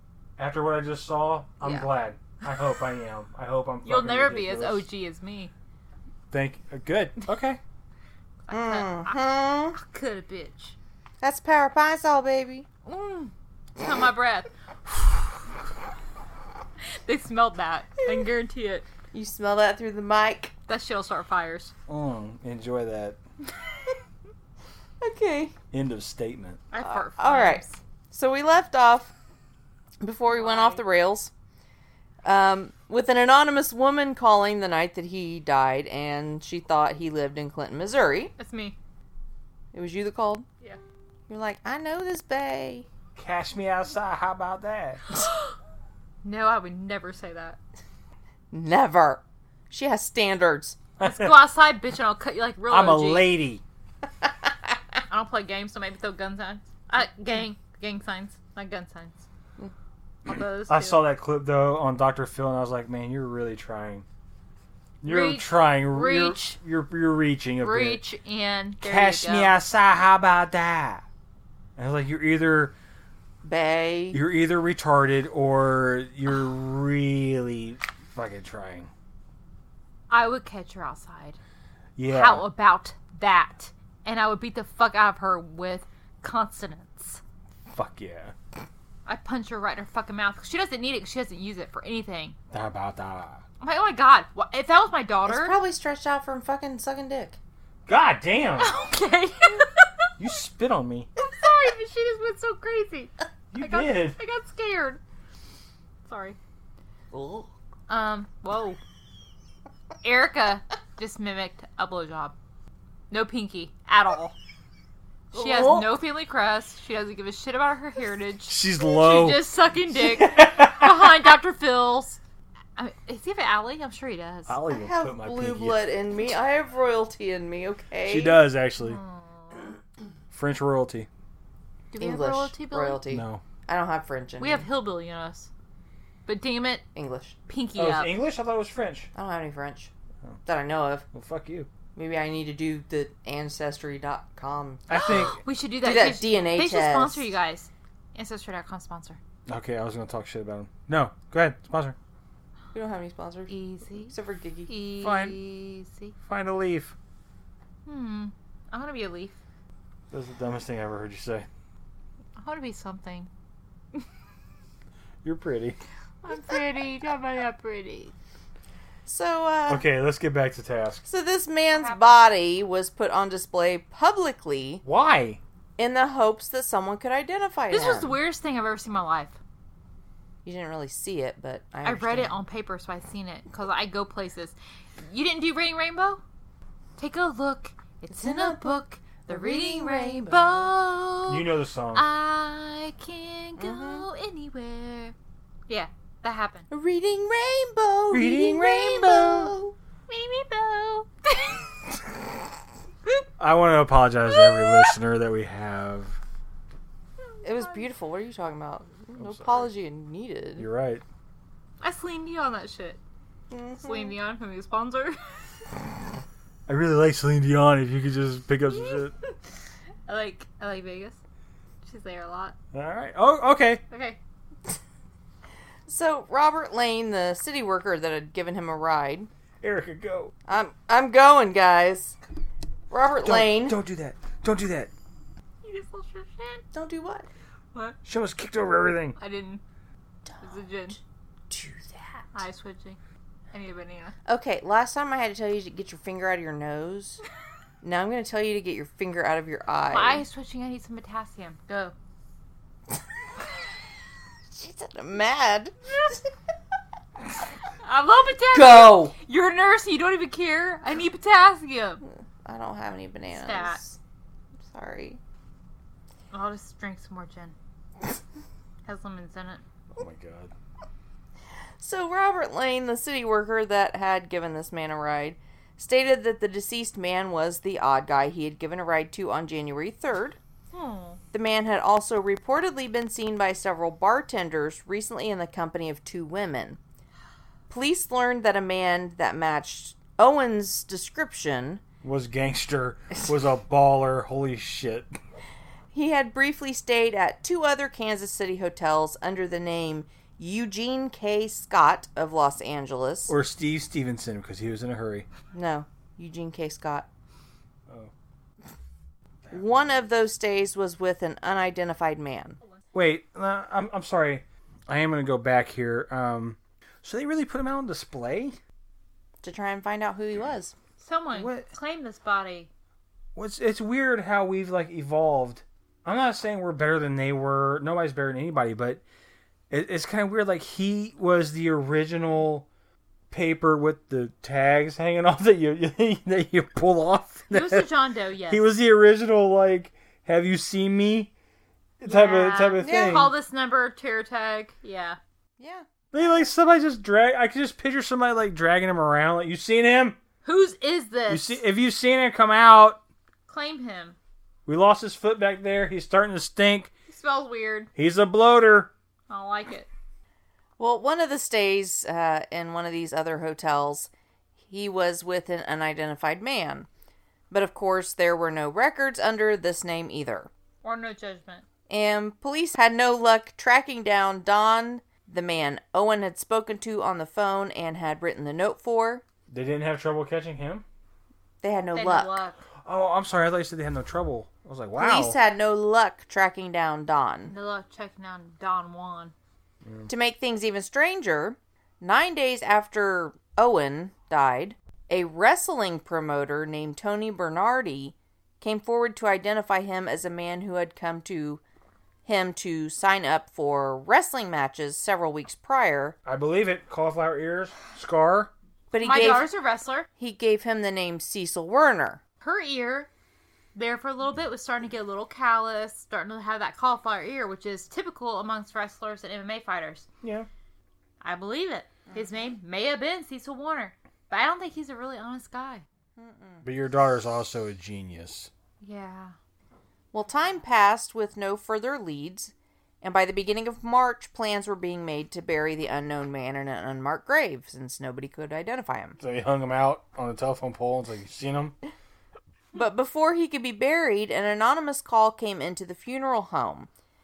After what I just saw, I'm Yeah. glad. I hope I am. I hope I'm. You'll fucking never be as ridiculous. OG as me. Thank. uh, Good. Okay. Mm. Mhm. Could a bitch. That's power pie salt, baby. Mm. Smell my breath. they smelled that. I can guarantee it. You smell that through the mic. That shit'll start fires. Mm, enjoy that. Okay. End of statement. I fart. Uh, all right. flames. So we left off before we went off the rails um, with an anonymous woman calling the night that he died, and she thought he lived in Clinton, Missouri. That's me. It was you that called. Yeah. You're like, I know this bay. Cash me outside. How about that? No, I would never say that. Never. She has standards. Go outside, bitch, and I'll cut you like real I'm a OG. lady. I don't play games, so maybe throw gun signs. Uh, gang. Gang signs. Not gun signs. Mm. Although those I two- saw that clip though on Dr. Phil, and I was like, man, you're really trying. You're Reach. trying. You're- Reach. You're you're, reaching a Reach and bit. there Cash you me go. outside. How about that? And I was like, you're either Bay. you're either retarded or you're really fucking trying. I would catch her outside. Yeah. How about that? And I would beat the fuck out of her with consonants. Fuck yeah. I punch her right in her fucking mouth. She doesn't need it. She doesn't use it for anything. How about that? I'm like, oh my god, what, if that was my It's daughter, probably stretched out from fucking sucking dick. God damn! okay. I'm sorry, you spit on me. but she just went so crazy. You I got, did. I got scared. Sorry. Um. Whoa. Erica just mimicked a blowjob. No pinky at all. She has Oh. no family crest. She doesn't give a shit about her heritage. She's Oh. low. She's just sucking dick behind Dr. Phil's. I mean, does he have an alley? I'm sure he does. I'll I even have put my blue pinky- blood in me. I have royalty in me, okay? She does actually. French royalty. Do we English. have royalty? Billy? royalty. No. I don't have French in We me. have hillbilly in us. But damn it, English. pinky Oh, up. it's English? I thought it was French. I don't have any French Oh. that I know of. Well, fuck you. Maybe I need to do the ancestry.com. I think. We should do that. that They should- DNA They should test. sponsor you guys. Ancestry.com sponsor. okay, I was gonna talk shit about him. No, go ahead. Sponsor. We don't have any sponsors. Easy. Except for Giggy. Easy. Fine. Find a leaf. Hmm. I want to be a leaf. That's the dumbest thing I ever heard you say. I want to be something. You're pretty. I'm pretty. Am I not pretty? So, uh, Okay, let's get back to task. so this man's body was put on display publicly Why? in the hopes that someone could identify This him. was the weirdest thing I've ever seen in my life. You didn't really see it, but I, I read it understand. on paper, so I seen it because I go places. You didn't do Reading Rainbow? Take a look. It's in a book. The Reading Rainbow. You know the song. I can go Mm-hmm. anywhere. Yeah, that happened. Reading Rainbow. Reading Rainbow. Reading Rainbow. I want to apologize to every listener that we have. It was beautiful. What are you talking about? No apology needed. You're right. I Celine Dion that shit. Mhm. Hmm. Celine Dion from the sponsor. I really like Celine Dion. If you could just pick up some shit. I like I like Vegas. She's there a lot. All right. Oh, okay. Okay. So Robert Lane, the city worker that had given him a ride, Erica, go. I'm I'm going, guys. Robert Don't- Lane, Don't do that. Don't do that. You just lost your shit. don't do what? What? She almost kicked over everything. I didn't. It's a gin. Do that. Eye switching. I need a banana. Okay, last time I had to tell you to get your finger out of your nose. now I'm going to tell you to get your finger out of your eye. My eye is twitching. I need some potassium. Go. She's mad. I love potassium. Go. You're a nurse. You don't even care. I need potassium. I don't have any bananas. Stat. Sorry. I'll just drink some more gin. Has lemons in it. Oh my god. So Robert Lane, the city worker that had given this man a ride, stated that the deceased man was the odd guy he had given a ride to on January 3rd. Oh. The man had also reportedly been seen by several bartenders recently in the company of two women. Police learned that a man that matched Owen's description Was gangster. Was a baller. Holy shit. He had briefly stayed at two other Kansas City hotels under the name Eugene K. Scott of Los Angeles. Or Steve Stevenson because he was in a hurry. no, Eugene K. Scott. Oh. One of those stays was with an unidentified man. Wait. Uh, I'm I'm sorry. I am gonna go back here. Um. So they really put him out on display? To try and find out who he was. Someone What? claim this body. What's it's weird how we've like evolved. I'm not saying we're better than they were. Nobody's better than anybody, but it, it's kind of weird. Like he was the original paper with the tags hanging off that you that you pull off. It was a John Doe. Yes. he was the original like "Have you seen me?" type of type of Yeah. thing. Call this number. Terror tag. Yeah. Yeah. They, like somebody just drag. I could just picture somebody like dragging him around. Like you seen him? Whose is this? You see? If you seen him come out, Claim him. we lost his foot back there. He's starting to stink. He smells weird. He's a bloater. I don't like it. Well, one of the stays uh, in one of these other hotels, he was with an unidentified man. But of course, there were no records under this name either. Or no judgment. and police had no luck tracking down Don, the man Owen had spoken to on the phone and had written the note for. They didn't have trouble catching him. They had no They had luck. luck. Oh, I'm sorry. I thought you said they had no trouble. I was like, wow. Police had no luck tracking down Don. No luck checking on Don Juan. To make things even stranger, nine days after Owen died, a wrestling promoter named Tony Bernardi came forward to identify him as a man who had come to him to sign up for wrestling matches several weeks prior. I believe it. Cauliflower ears, scar. But he My gave daughter's a wrestler. he gave him the name Cecil Werner. Her ear, there for a little bit, was starting to get a little callous, starting to have that cauliflower ear, which is typical amongst wrestlers and MMA fighters. Yeah. I believe it. Mm-hmm. His name may have been Cecil Warner, but I don't think he's a really honest guy. But your daughter's also a genius. Yeah. Well, time passed with no further leads, and by the beginning of March, plans were being made to bury the unknown man in an unmarked grave since nobody could identify him. So they hung him out on a telephone pole until you seen him. But before he could be buried, an anonymous call came into the funeral home.